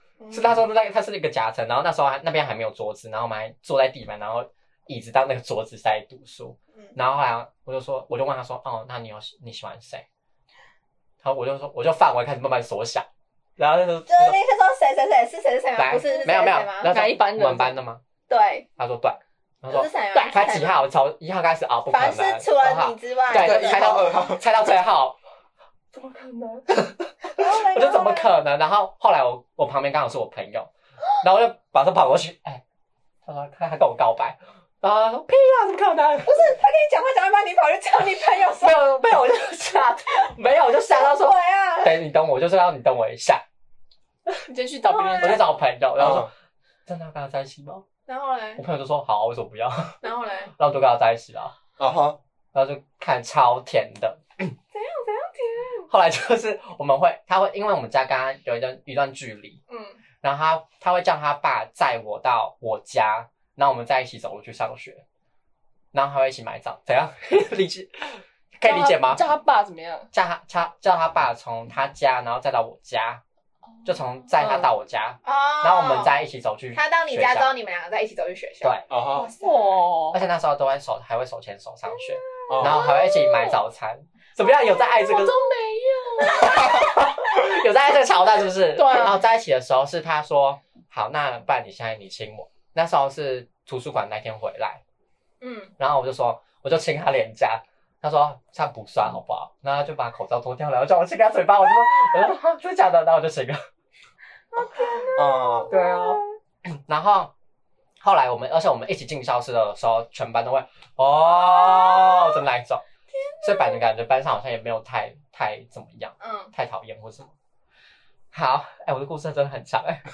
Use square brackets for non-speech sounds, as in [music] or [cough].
是那时候那个它是那个夹层，然后那时候还那边还没有桌子，然后我们还坐在地板，然后椅子当那个桌子在读书。嗯，然后后来我就说，我就问他说，哦，那你有喜你喜欢谁？然后我就说，我就范围开始慢慢缩小，然后他就就是那些说谁谁谁是谁是谁吗？来不是是没有谁没有谁吗，然后说哪一班的我们班的吗？对，他说对，他不说是谁吗对，？他几号？从一号开始啊，不可反能，正是除了二你之外，哦对对，猜一到号二号，猜到最后，怎么可能？ [laughs] 我就怎么可能？然后后来我我旁边刚好是我朋友， [laughs] 然后我就马上跑过去，哎、他说他他跟我告白，然后他说屁啊，怎么可 [laughs] 能？跟你讲话讲一半，你跑去叫你朋友说没有没有，我就吓，没有我就 [laughs] 吓到什么说，鬼啊？等你等我，我就说要你等我一下，你先去找别人嗯我就找我朋友，然后说、嗯真的要跟他在一起吗？然后嘞我，朋友就说好啊，为什么不要？ [laughs] 然然后嘞，怎样后我就跟他在一起了，啊哈，然后就看超甜的，怎样甜？ [laughs] 后来就是我们会，他会，因为我们家跟他有一段一段距离，嗯，然后他他会叫他爸载我到我家，然后我们再一起走路去上学，然后还会一起买早，怎样？ [laughs] 理解？可以理解吗？叫他爸怎么样？叫他叫叫他爸从他家，然后再到我家，就从载他到我家，哦，然后我们再一起走去。他到你家之学后，校你们两个再一起走去学校。对，哦啊哈，塞哇而，且那时候都会手还会手牵手上学，哦然后还会一起买早餐。怎么样？有在爱这我个都？没有在爱这个朝代是不是？对啊然后在一起的时候是他说好，那不然你现在你亲我。那时候是图书馆那天回来，嗯，然后我就说，我就亲他脸颊，他说这样不算好不好？然后他就把口罩脱掉了，然后叫我亲他嘴巴，我就说，我就说 [laughs] 啊哈真的假的？然后我就亲了。嗯，对啊， [laughs] 然后后来我们，而且我们一起进教室的时候，全班都会哦，怎么来走？所以反正感觉班上好像也没有太太怎么样，嗯，太讨厌或什么。好，哎、我的故事真的很长哎、